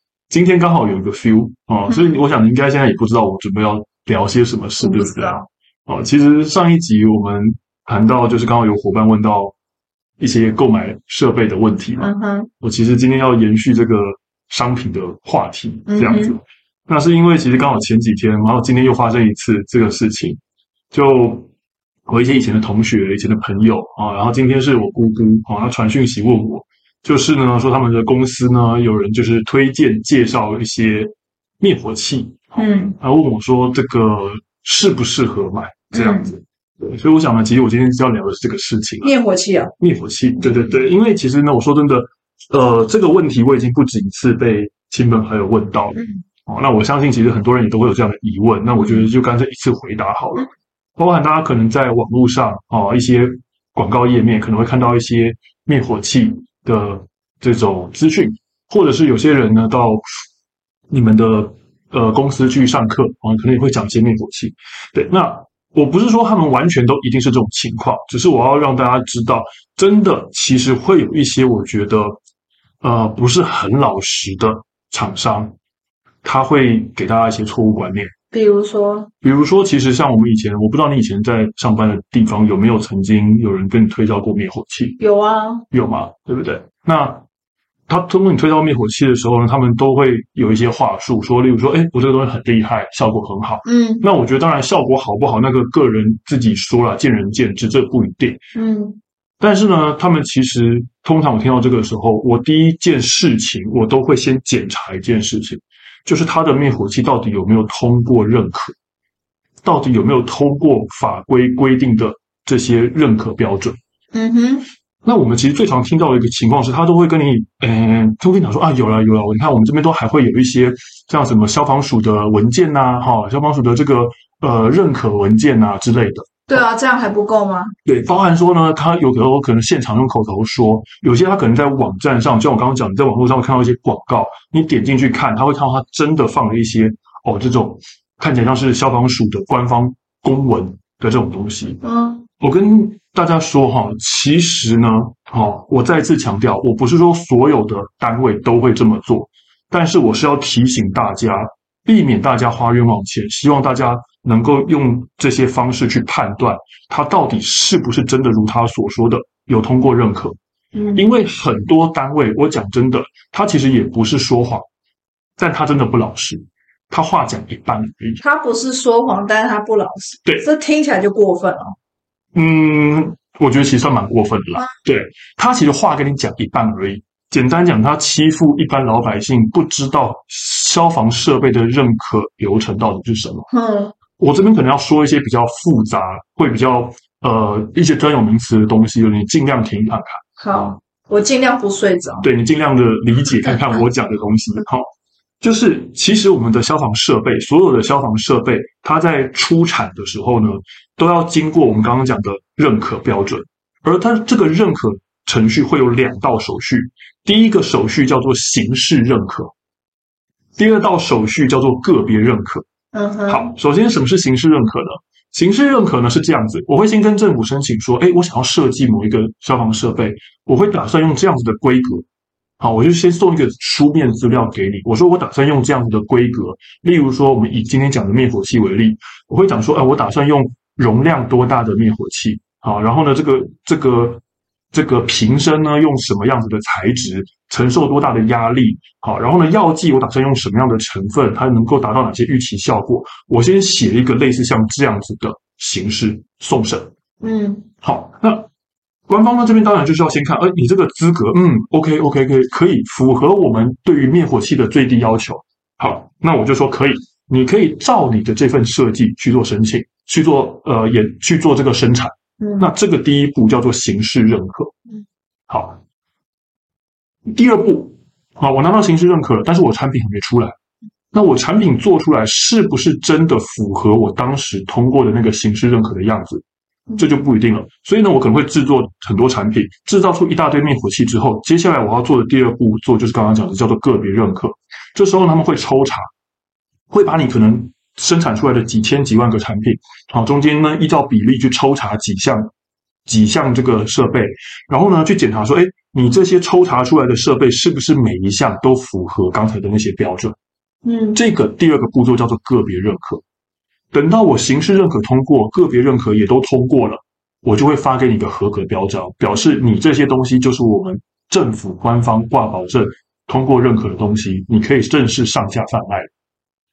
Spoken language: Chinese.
今天刚好有一个 feel 哦、嗯所以我想你应该现在也不知道我准备要聊些什么事，我对不不知对道？哦，其实上一集我们谈到，就是刚好有伙伴问到一些购买设备的问题嘛，嗯哼，我其实今天要延续这个商品的话题，这样子。那是因为其实刚好前几天，然后今天又发生一次这个事情，就我一些以前的同学、以前的朋友啊，然后今天是我姑姑啊，她传讯息问我，就是呢说他们的公司呢有人就是推荐介绍一些灭火器，嗯然后问我说这个适不适合买这样子。对，所以我想呢，其实我今天是要聊的是这个事情啊。灭火器哦，灭火器，对对对，因为其实呢，我说真的，呃，这个问题我已经不止一次被亲朋好友问到了。嗯哦，那我相信其实很多人也都会有这样的疑问，那我觉得就干脆一次回答好了。包含大家可能在网络上哦，一些广告页面可能会看到一些灭火器的这种资讯，或者是有些人呢到你们的呃公司去上课啊、哦，可能也会讲一些灭火器。对，那我不是说他们完全都一定是这种情况，只是我要让大家知道，真的其实会有一些我觉得呃不是很老实的厂商，他会给大家一些错误观念。比如说，比如说，其实像我们以前，我不知道你以前在上班的地方有没有曾经有人跟你推销过灭火器，有啊，有吗？对不对？那他通过你推销灭火器的时候呢，他们都会有一些话术，说，例如说，哎，我这个东西很厉害，效果很好。嗯那我觉得，当然效果好不好，那个个人自己说了，见仁见智，这不一定。嗯但是呢，他们其实通常我听到这个时候，我第一件事情我都会先检查一件事情，就是它的灭火器到底有没有通过认可，到底有没有通过法规规定的这些认可标准。嗯哼，那我们其实最常听到的一个情况是，他都会跟你，嗯、都会跟你讲说啊，有了有了，你看我们这边都还会有一些像什么消防署的文件呐、哈、消防署的这个呃认可文件呐、之类的。对啊，这样还不够吗？对，包含说呢，他有时候可能现场用口头说，有些他可能在网站上，就像我刚刚讲，你在网络上会看到一些广告，你点进去看，他会看到他真的放了一些哦，这种看起来像是消防署的官方公文的这种东西。嗯我跟大家说哈，其实呢，哦，我再次强调，我不是说所有的单位都会这么做，但是我是要提醒大家，避免大家花冤枉钱，希望大家能够用这些方式去判断，它到底是不是真的如他所说的有通过认可。嗯因为很多单位，我讲真的，他其实也不是说谎，但他真的不老实，他话讲一半而已。他不是说谎，但是他不老实，对这听起来就过分了。嗯，我觉得其实算蛮过分的啦。对他其实话跟你讲一半而已，简单讲，他欺负一般老百姓，不知道消防设备的认可流程到底是什么。嗯我这边可能要说一些比较复杂，会比较呃一些专有名词的东西，你尽量听看看。好，嗯我尽量不睡着。对你尽量的理解看看我讲的东西。好，就是其实我们的消防设备，所有的消防设备，它在出产的时候呢，都要经过我们刚刚讲的认可标准，而它这个认可程序会有两道手续，第一个手续叫做形式认可，第二道手续叫做个别认可。嗯哼，好，首先什么是形式认可呢？形式认可呢是这样子，我会先跟政府申请说，哎，我想要设计某一个消防设备，我会打算用这样子的规格。好，我就先送一个书面资料给你，我说我打算用这样子的规格，例如说我们以今天讲的灭火器为例，我会讲说，哎，我打算用容量多大的灭火器，好，然后呢，这个这个这个瓶身呢用什么样子的材质，承受多大的压力，好，然后呢，药剂我打算用什么样的成分，它能够达到哪些预期效果，我先写一个类似像这样子的形式送审。嗯好，那官方呢这边当然就是要先看，哎，你这个资格，嗯，OK OK 可以可以符合我们对于灭火器的最低要求。好，那我就说可以，你可以照你的这份设计去做申请，去做呃也去做这个生产。嗯，那这个第一步叫做形式认可嗯。好，第二步啊，我拿到形式认可了，但是我产品还没出来。嗯那我产品做出来是不是真的符合我当时通过的那个形式认可的样子？嗯这就不一定了。所以呢，我可能会制作很多产品，制造出一大堆灭火器之后，接下来我要做的第二步做就是刚刚讲的叫做个别认可。这时候他们会抽查，会把你可能生产出来的几千几万个产品，好，中间呢依照比例去抽查几项几项这个设备，然后呢去检查说，哎，你这些抽查出来的设备是不是每一项都符合刚才的那些标准？嗯，这个第二个步骤叫做个别认可。等到我形式认可通过，个别认可也都通过了，我就会发给你个合格标章，表示你这些东西就是我们政府官方挂保证通过认可的东西，你可以正式上架贩卖了。